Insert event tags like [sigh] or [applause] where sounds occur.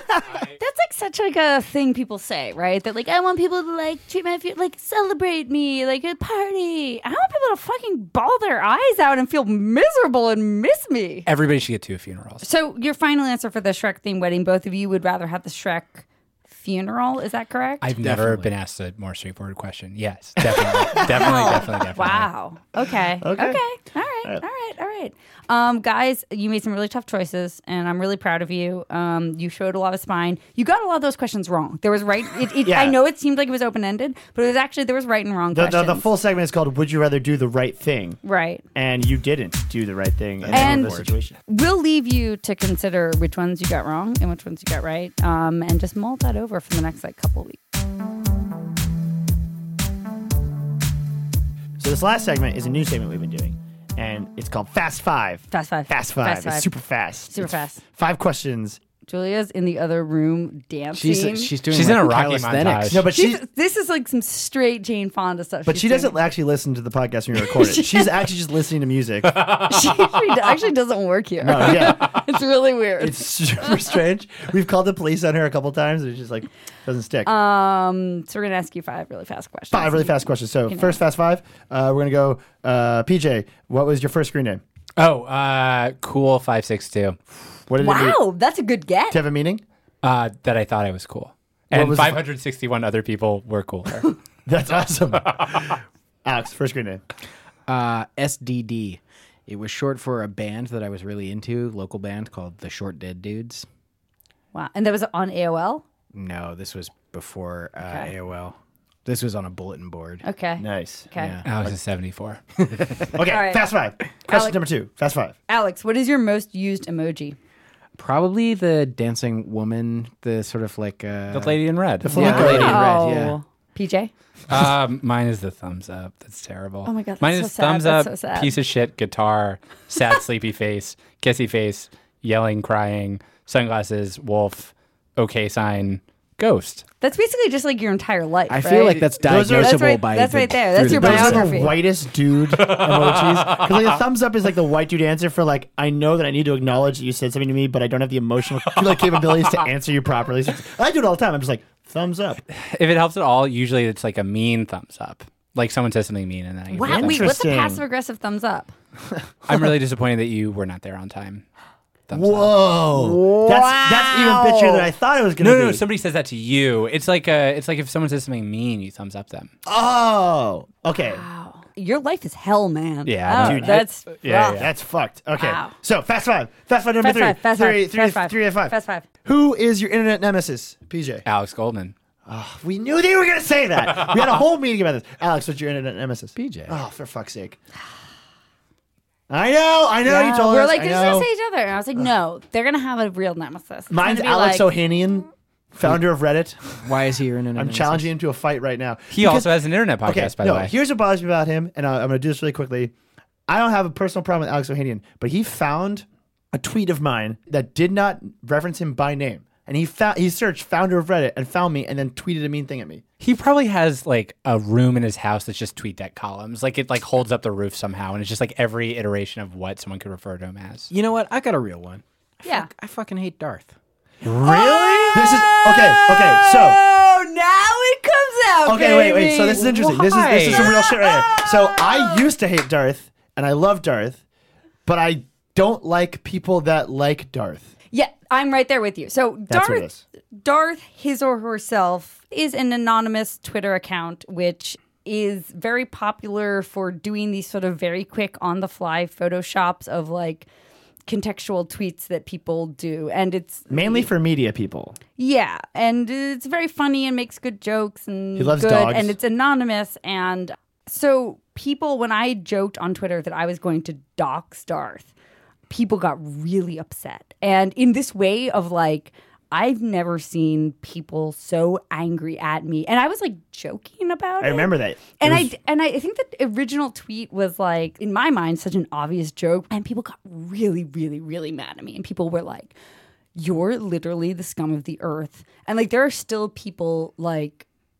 That's like such like a thing people say, right? That like I want people to like treat my fu- like celebrate me, like a party. I want people to fucking ball their eyes out and feel miserable and miss me. Everybody should get two funerals. So your final answer for the Shrek themed wedding, both of you would rather have the Shrek funeral, is that correct? I've never been asked a more straightforward question. Yes, definitely, definitely, definitely, definitely. Wow. Okay. okay. [laughs] Okay. All right. All right. All right. Um, guys, you made some really tough choices, and I'm really proud of you. Um, you showed a lot of spine. You got a lot of those questions wrong. There was right. It, it, [laughs] Yeah. I know it seemed like it was open ended, but it was actually there was right and wrong The, the, questions. the full segment is called "Would You Rather Do the Right Thing," right. and you didn't do the right thing in And- the situation. We'll leave you to consider which ones you got wrong and which ones you got right, um, and just mull that over for the next like couple weeks. So this last segment is a new segment we've been doing, and it's called Fast Five. Fast five. Fast Five. Fast It's five. super fast. Super It's fast. Five questions. Julia's in the other room dancing. She's she's doing She's like in a Rocky calisthenics. montage. No, but she. She's- this is like some straight Jane Fonda stuff. But she's she doing. [laughs] doesn't actually listen to the podcast when we record it. She's actually just listening to music. Oh, [laughs] she actually, actually doesn't work here. yeah, [laughs] It's really weird. [laughs] it's super strange. We've called the police on her a couple times, and it's just like doesn't stick. um, so we're gonna ask you five really fast questions. five really fast questions. So first fast five. Uh, we're gonna go. Uh, PJ, what was your first screen name? Oh, uh, cool. Five six two. What did it mean? Wow, that's a good get. Do you have a meaning? Uh, that I thought I was cool, and was the- five hundred sixty one other people were cooler. [laughs] That's awesome. Alex, first screen name. Uh, SDD. It was short for a band that I was really into, local band called the Short Dead Dudes. Wow, and that was on AOL. No, this was before uh, AOL. This was on a bulletin board. Okay. Nice. Okay. I was a seventy four. Okay, All right. fast five. Question number two. Fast five. Alex, what is your most used emoji? Probably the dancing woman, the sort of like uh, The lady in red. yeah, the lady in oh, red. Yeah. PJ. um, mine is the thumbs up. That's terrible. Oh my God, that's mine so is sad. thumbs That's up. so sad. Piece of shit guitar. [laughs] Sad sleepy face. Kissy face. Yelling, crying. Sunglasses. Wolf. Okay sign. Ghost. That's basically just like your entire life. I feel right? like that's Those are- diagnosable That's right- by that's the- right there. through That's your the- Those are Biography. the whitest [laughs] dude emojis. Because like a thumbs up is like the white dude answer for like I know that I need to acknowledge that you said something to me, but I don't have the emotional [laughs] like, capabilities to answer you properly. So it's- I do it all the time. I'm just like thumbs up. If it helps at all, usually it's like a mean thumbs up. Like someone says something mean and then I give Wow, them a wait, what's a Interesting. passive aggressive thumbs up? thumbs- I'm really disappointed that you were not there on time. Thumbs up. Whoa, that's that's even bitchier than I thought it was gonna No, be. no, no, somebody says that to you. It's like uh it's like if someone says something mean, you thumbs up them. Uh, oh, okay, Your life is hell, man. Yeah, Oh, dude, that's yeah, rough. yeah. that's fucked. Okay, Wow. so fast five, fast five number Fast three, five, fast three, five, three, fast five, three out of five. fast five. Who is your internet nemesis, PJ? Alex Goldman. We knew they were going to say that. We had a whole meeting about this. Alex, what's your internet nemesis? PJ. Oh, for fuck's sake. I know. I know. you told We're us. like, I they're just gonna know. say each other. And I was like, no, they're gonna have a real nemesis. It's Mine's gonna be Alex like, Ohanian, founder of Reddit. Why is he your internet? I'm nemesis? challenging him to a fight right now. He also has an internet podcast, Okay, by no, the way. here's what bothers me about him, and I, I'm going to do this really quickly. I don't have a personal problem with Alex Ohanian, but he found a tweet of mine that did not reference him by name. And he found he searched founder of Reddit and found me and then tweeted a mean thing at me. He probably has like a room in his house that's just tweet deck columns. Like it like holds up the roof somehow, and it's just like every iteration of what someone could refer to him as. You know what? I got a real one. yeah. I fucking hate Darth. Really? This is okay. Okay, so Oh, now it comes out. Okay, wait, wait. So this is interesting. This is this is some Why? real shit right here. So I used to hate Darth, and I love Darth, but I don't like people that like Darth. Yeah, I'm right there with you. So That's what it Darth, Darth, his or herself, is an anonymous Twitter account which is very popular for doing these sort of very quick on the fly photoshops of like contextual tweets that people do and it's Mainly for media people. yeah and it's very funny and makes good jokes and He loves good dogs. and it's anonymous and so people when i joked on twitter that i was going to dox darth people got really upset. And in this way of like, I've never seen people so angry at me. And I was like joking about it. I remember that. And It was- I and I think the original tweet was like in my mind such an obvious joke, and people got really, really, really mad at me, and people were like, "You're literally the scum of the earth," and like there are still people like